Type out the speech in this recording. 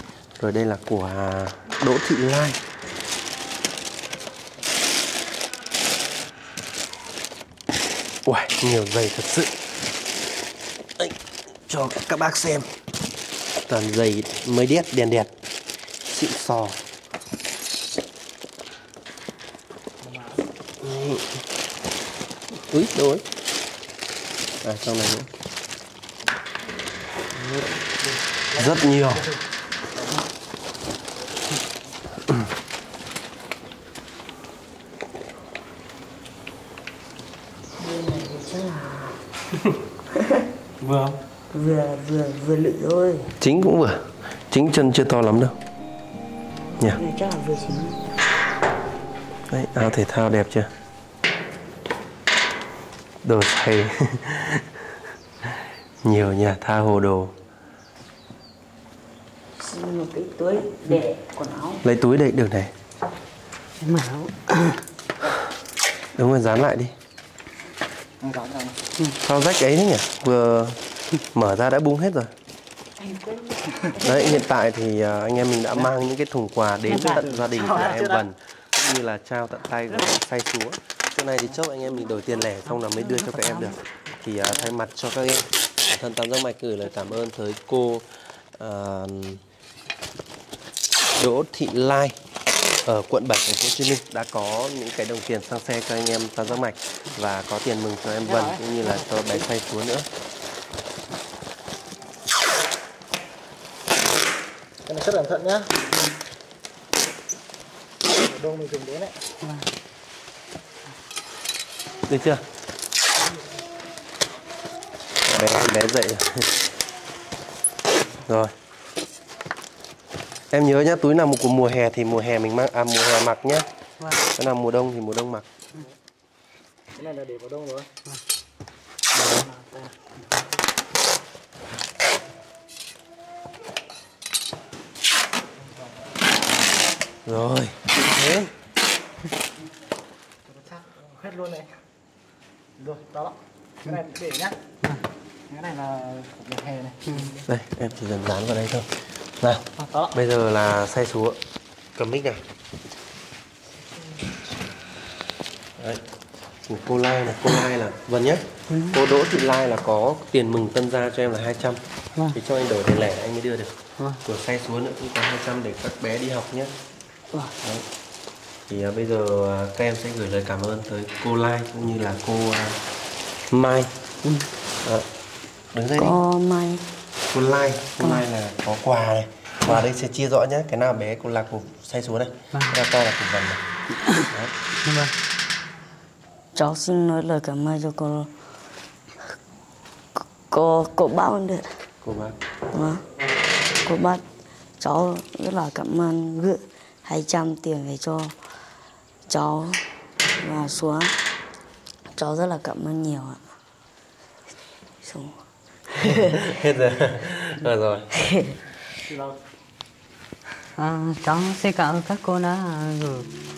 Rồi đây là của à, Đỗ Thị Lai. Uầy, nhiều giày thật sự. Đấy, Cho các bác xem. Toàn dày mới đét đèn đẹp Xịn sò. Úi, đâu À, trong này nữa. Rất nhiều. Vừa vừa lự thôi. Chính cũng vừa. Chính chân chưa to lắm đâu. Nhỉ Vừa chắc là vừa chính Đấy, áo thể thao đẹp chưa? Đồ giày Nhiều nhà tha hồ đồ. Xin một cái túi để quần áo. Lấy túi đây được này. Đúng rồi dán lại đi. Sao rách ấy thế nhỉ? Vừa mở ra đã bung hết rồi. Đấy hiện tại thì à, anh em mình đã mang những cái thùng quà đến tận gia đình của em Vân Cũng như là trao tận tay của say súa Chỗ này thì chốc anh em mình đổi tiền lẻ xong là mới đưa cho các em được. Thì à, thay mặt cho các em bản thân Tam Giác Mạch gửi lời cảm ơn tới cô à, Đỗ Thị Lai ở quận 7 thành phố Hồ Chí Minh đã có những cái đồng tiền sang xe cho anh em Tam Giác Mạch và có tiền mừng cho em Vân cũng như là cho bé say súa nữa. Cái này rất cẩn thận nhá đâu mình dùng đến đấy Được chưa? Bé bé dậy rồi. Em nhớ nhá, túi nào của mùa hè thì mùa hè mình mang à mùa hè mặc nhá. Cái nào mùa đông thì mùa đông mặc. Cái này là để vào đông rồi Rồi. Thế. Hết luôn này Rồi, đó Cái này để nhá Cái này là của hè này Đây, em chỉ cần dán vào đây thôi. Nào, À, đó bây giờ là say súa. Cầm mic này. Đấy. Của cô Lai này, cô Lai là Vân nhé. Cô Đỗ Thị Lai là có tiền mừng tân gia cho em là 200 Vâng. Thì cho anh đổi tiền lẻ anh mới đưa được Vâng. Của say súa nữa cũng có 200 để các bé đi học nhé. Đấy. Thì à, bây giờ à, các em sẽ gửi lời cảm ơn tới cô Lai cũng như là cô à, Mai. Đó. Đứng đây đi. Có may cô Lai. Cô Lai là có quà này. Và đây sẽ chia rõ nhé cái nào bé cô là của say xuống đây. Vâng. cái nào to là của vần này. Đấy. vâng. Cháu xin nói lời cảm ơn cho cô. Cô cô bác ơn được cô bác. Vâng. Cô bác cháu rất là cảm ơn. Gửi 200 tiền về cho cháu và xuống cháu rất là cảm ơn nhiều ạ. Xuống hết rồi rồi rồi. À, cháu xin cảm ơn các cô đã gửi